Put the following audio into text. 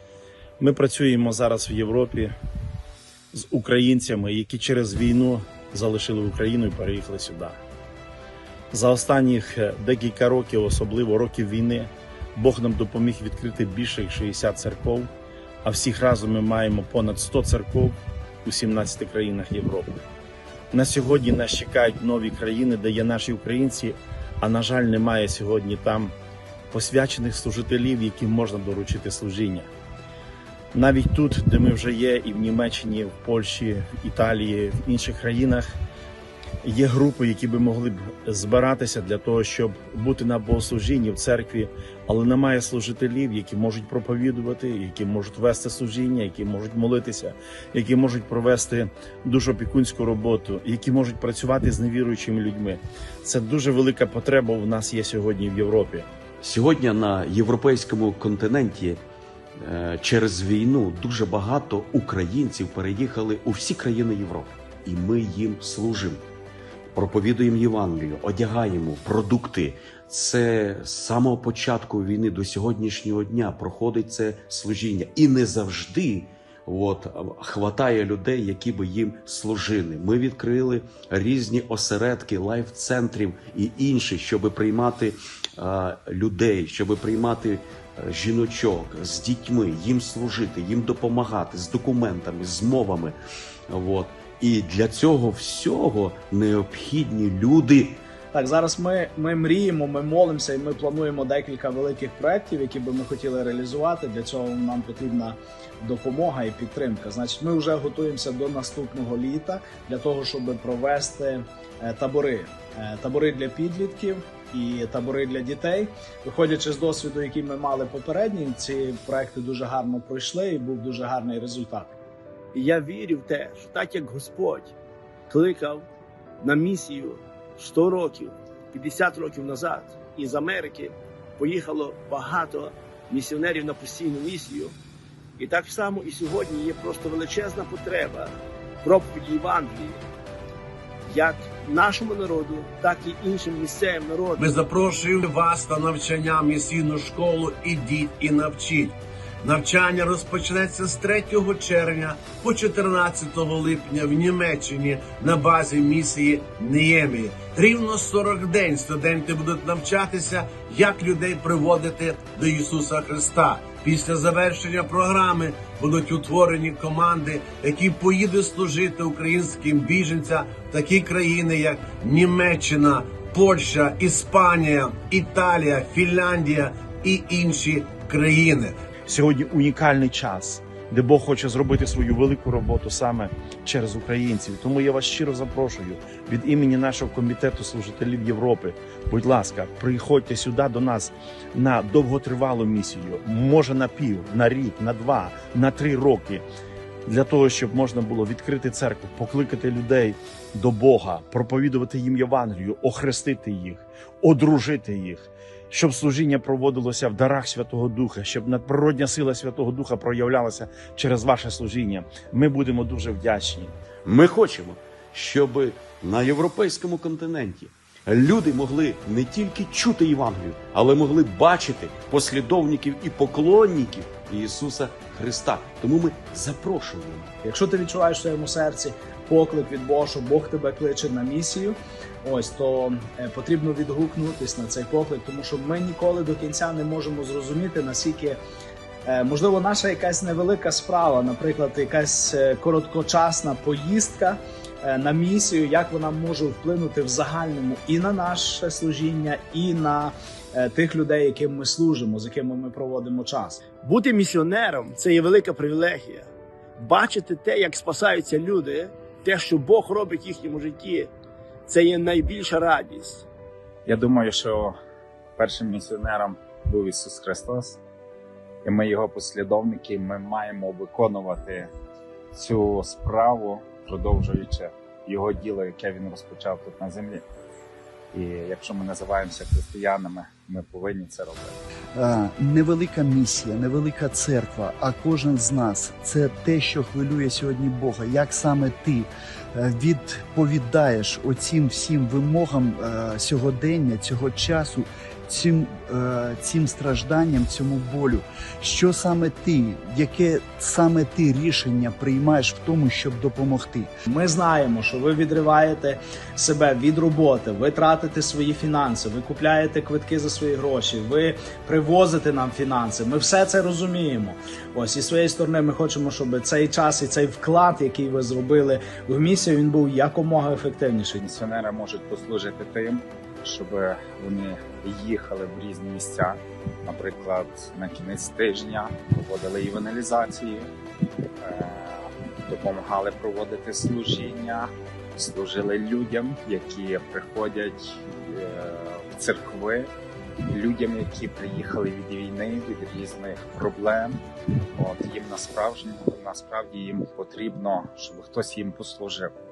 Ми працюємо зараз в Європі з українцями, які через війну залишили Україну і переїхали сюди. За останніх е, декілька років, особливо років війни, Бог нам допоміг відкрити більше як 60 церков, а всіх разом ми маємо понад 100 церков у 17 країнах Європи. На сьогодні нас чекають нові країни, де є наші українці, а на жаль, немає сьогодні там посвячених служителів, яким можна доручити служіння. Навіть тут, де ми вже є, і в Німеччині, в Польщі, в Італії, в інших країнах, є групи, які би могли б збиратися для того, щоб бути на богослужінні в церкві, але немає служителів, які можуть проповідувати, які можуть вести служіння, які можуть молитися, які можуть провести душопікунську роботу, які можуть працювати з невіруючими людьми. Це дуже велика потреба у нас є сьогодні в Європі. Сьогодні на європейському континенті е, через війну дуже багато українців переїхали у всі країни Європи, і ми їм служимо. Проповідуємо Євангелію, одягаємо продукти. Це з самого початку війни до сьогоднішнього дня проходить це служіння, і не завжди от, хватає людей, які би їм служили. Ми відкрили різні осередки лайф-центрів і інші, щоб приймати е, людей, щоб приймати е, жіночок з дітьми, їм служити, їм допомагати з документами, з мовами. От. І для цього всього необхідні люди. Так, зараз ми, ми мріємо, ми молимося і ми плануємо декілька великих проєктів, які би ми хотіли реалізувати. Для цього нам потрібна допомога і підтримка. Значить, ми вже готуємося до наступного літа для того, щоб провести е, табори. Е, табори для підлітків і табори для дітей. Виходячи з досвіду, який ми мали попередній, ці проекти дуже гарно пройшли і був дуже гарний результат. І я вірю в те, що так як Господь кликав на місію 100 років, 50 років назад із Америки поїхало багато місіонерів на постійну місію. І так само і сьогодні є просто величезна потреба проповіді Євангелії, як нашому народу, так і іншим місцевим народам. Ми запрошуємо вас на навчання місійну школу. Ідіть і навчіть. Навчання розпочнеться з 3 червня по 14 липня в Німеччині на базі місії Неємії. Рівно 40 день студенти будуть навчатися, як людей приводити до Ісуса Христа. Після завершення програми будуть утворені команди, які поїдуть служити українським біженцям в такі країни, як Німеччина, Польща, Іспанія, Італія, Фінляндія і інші країни. Сьогодні унікальний час, де Бог хоче зробити свою велику роботу саме через українців. Тому я вас щиро запрошую від імені нашого комітету служителів Європи. Будь ласка, приходьте сюди до нас на довготривалу місію, може на пів, на рік, на два, на три роки. Для того щоб можна було відкрити церкву, покликати людей до Бога, проповідувати їм Євангелію, охрестити їх, одружити їх, щоб служіння проводилося в дарах Святого Духа, щоб надприродня сила Святого Духа проявлялася через ваше служіння. Ми будемо дуже вдячні. Ми хочемо, щоб на європейському континенті люди могли не тільки чути Євангелію, але могли бачити послідовників і поклонників Ісуса Христа. Тому ми запрошуємо. Якщо ти відчуваєш в своєму серці поклик від Бога, що Бог тебе кличе на місію, ось то е, потрібно відгукнутись на цей поклик, тому що ми ніколи до кінця не можемо зрозуміти наскільки. е, Можливо, наша якась невелика справа, наприклад, якась е, короткочасна поїздка на місію, як вона може вплинути в загальному і на наше служіння, і на е, тих людей, яким ми служимо, з якими ми проводимо час. Бути місіонером це є велика привілегія. Бачити те, як спасаються люди, те, що Бог робить в їхньому житті, це є найбільша радість. Я думаю, що першим місіонером був Ісус Христос, і ми його послідовники. Ми маємо виконувати цю справу, продовжуючи його діло, яке він розпочав тут на землі. І якщо ми називаємося християнами, ми повинні це робити. Е, невелика місія, невелика церква, а кожен з нас це те, що хвилює сьогодні Бога. Як саме ти е, відповідаєш оцім всім вимогам е, сьогодення, цього часу, цим, е, цим стражданням, цьому болю? Що саме ти, яке саме ти рішення приймаєш в тому, щоб допомогти? Ми знаємо, що ви відриваєте себе від роботи, ви тратите свої фінанси, ви купляєте квитки за свої гроші, ви привозите нам фінанси. Ми все це розуміємо. Ось і з своєї сторони, ми хочемо, щоб цей час і цей вклад, який ви зробили в місію, він був якомога ефективніший. Місіонери можуть послужити тим, щоб вони їхали в різні місця. Наприклад, на кінець тижня проводили евангелізації, е, допомагали проводити служіння, служили людям, які приходять е, в церкви, людям, які приїхали від війни, від різних проблем. От їм насправді насправді їм потрібно, щоб хтось їм послужив.